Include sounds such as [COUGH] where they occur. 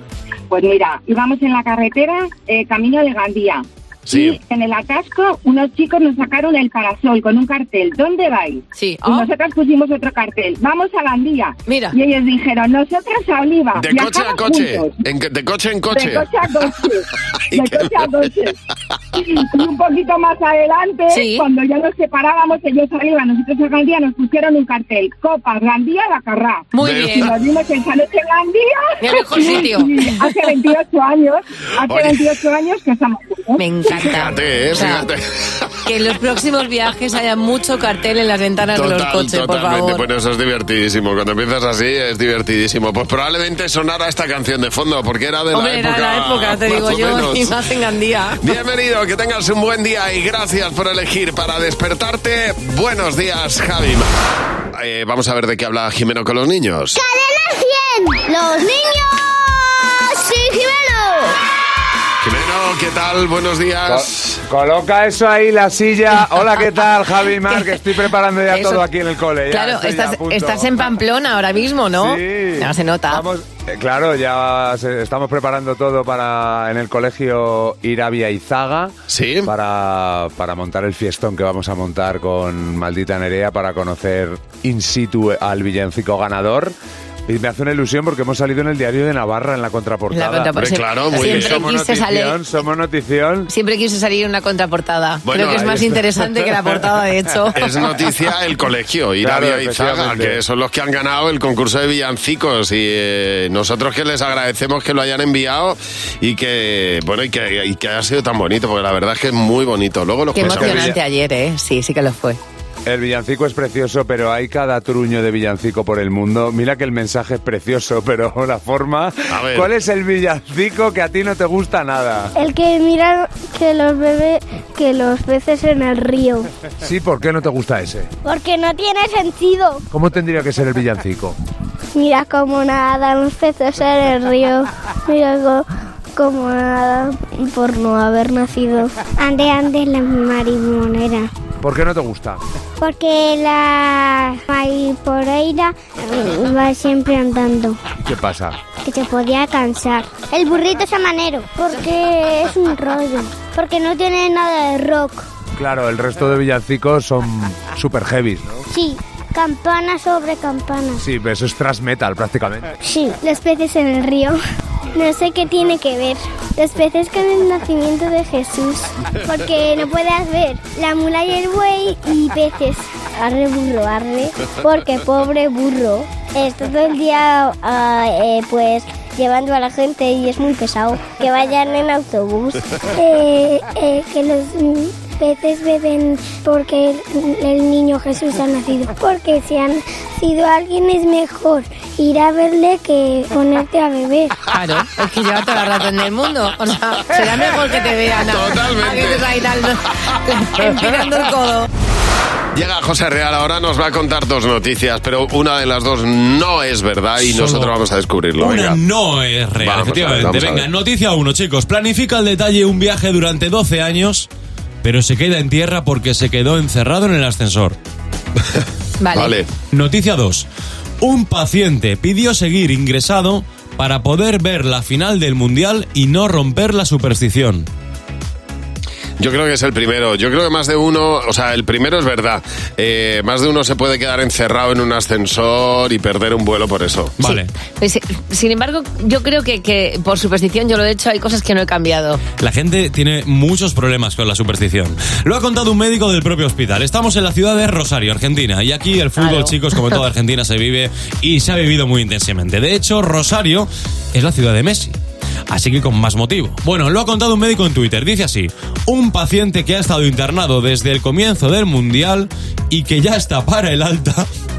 Pues mira, íbamos en la carretera eh, camino de Gandía Sí. En el atasco, unos chicos nos sacaron el parasol con un cartel. ¿Dónde vais? Sí. Y ah. nosotras pusimos otro cartel. Vamos a Gandía. Mira. Y ellos dijeron, nosotras a Oliva. De coche a Viajamos coche. Ah, juntos. En- de coche en coche. De coche a [LAUGHS] coche. De coche a coche. Y un poquito más adelante, cuando ya nos separábamos, ellos arriba, nosotros a Gandía, nos pusieron un cartel. Copa, Gandía, la carrá. Muy bien. Y nos dimos el salón de Gandía. El mejor sitio. [LAUGHS] Y hace 28 años, hace Oye. 28 años que estamos juntos. Me encanta. Fíjate, eh, O sea, fíjate. Que en los próximos viajes haya mucho cartel en las ventanas de los Total, coches, por totalmente. favor. Bueno, eso es divertidísimo. Cuando empiezas así, es divertidísimo. Pues probablemente sonara esta canción de fondo, porque Pues era de la Hombre, época. era la época, te más digo o yo, [LAUGHS] menos. y más en Gandía. Bienvenido, que tengas un buen día y gracias por elegir para despertarte. Buenos días, Javi. Eh, vamos a ver de qué habla Jimeno con los niños. ¡Cadena 100! ¡Los niños! ¡Sí, Jimeno, ¿qué tal? Buenos días. Coloca eso ahí, la silla. Hola, ¿qué tal, Javi y Mar? Que estoy preparando ya Eso- todo aquí en el cole. ya Claro, estoy ya estás, a punto. estás en Pamplona ahora mismo, ¿no? Sí. Ya se nota. Eh, Claro, ya se- estamos preparando todo para en el colegio Irabia Izaga. Sí. Para, para montar el fiestón que vamos a montar con Maldita Nerea para conocer in situ al villancico ganador. Y me hace una ilusión porque hemos salido en el diario de Navarra en la contraportada. La contraportada. Hombre, claro, muy Siempre bien. Somos quise notición, salir- somos notición. Siempre quise salir en una contraportada. Bueno, Creo que es ahí más está. interesante que la portada, de hecho. Es [LAUGHS] noticia el colegio, Claro, Irabia y Zaga, efectivamente. que son los que han ganado el concurso de villancicos y eh, nosotros que les agradecemos que lo hayan enviado y que, bueno, y que, y que ha sido tan bonito, porque la verdad es que es muy bonito. Luego los Qué que son- emocionante ayer, ¿eh? Sí, sí que lo fue. El villancico es precioso, pero hay cada truño de villancico por el mundo. Mira que el mensaje es precioso, pero la forma. ver. ¿Cuál es el villancico que a ti no te gusta nada? El que mira que los bebés, que los peces en el río. Sí, ¿por qué no te gusta ese? Porque no tiene sentido. ¿Cómo tendría que ser el villancico? Mira cómo nadan los peces en el río. Mira co- cómo nadan por no haber nacido. Ande, ande la marimonera. ¿Por qué no te gusta? Porque la mariporeira va siempre andando. ¿Qué pasa? que te podía cansar. El burrito samanero, porque es un rollo, porque no tiene nada de rock. Claro, el resto de villancicos son super heavy, ¿no? Sí, campana sobre campana. Sí, pero eso es thrash [LAUGHS] metal prácticamente. Sí, los peces en el río. No sé qué tiene que ver. Los peces con el nacimiento de Jesús. Porque no puedes ver la mula y el buey y peces. Arre burro, arre. Porque pobre burro. Está todo el día [LAUGHS] ah, eh, pues llevando a la gente y es muy pesado. Que vayan en autobús. Eh, que los peces beben porque el, el niño Jesús ha nacido. Porque si han sido alguien es mejor ir a verle que ponerte a beber. Claro, es que lleva toda la razón del mundo. O sea, será mejor que te vean. a- A que te traigan- empinando el codo. Llega José Real, ahora nos va a contar dos noticias, pero una de las dos no es verdad y Solo nosotros vamos a descubrirlo. Una Venga. no es real, Vamos a ver, efectivamente. vamos a Venga, ver. noticia 1, chicos. Planifica al detalle un viaje durante 12 años, pero se queda en tierra porque se quedó encerrado en el ascensor. Vale. Noticia 2. Un paciente pidió seguir ingresado para poder ver la final del Mundial y no romper la superstición. Yo creo que es el primero. Yo creo que más de uno, o sea, el primero es verdad. Eh, más de uno se puede quedar encerrado en un ascensor y perder un vuelo por eso. Vale. Pues, eh, Sin embargo, yo creo que, que por superstición yo lo he hecho, hay cosas que no he cambiado. La gente tiene muchos problemas con la superstición. Lo ha contado un médico del propio hospital. Estamos en la ciudad de Rosario, Argentina, y aquí el fútbol, chicos, como en toda Argentina, se vive y se ha vivido muy intensamente. De hecho, Rosario es la ciudad de Messi. Así que con más motivo. Bueno, lo ha contado un médico en Twitter. Dice así, un paciente que ha estado internado desde el comienzo del Mundial y que ya está para el alta,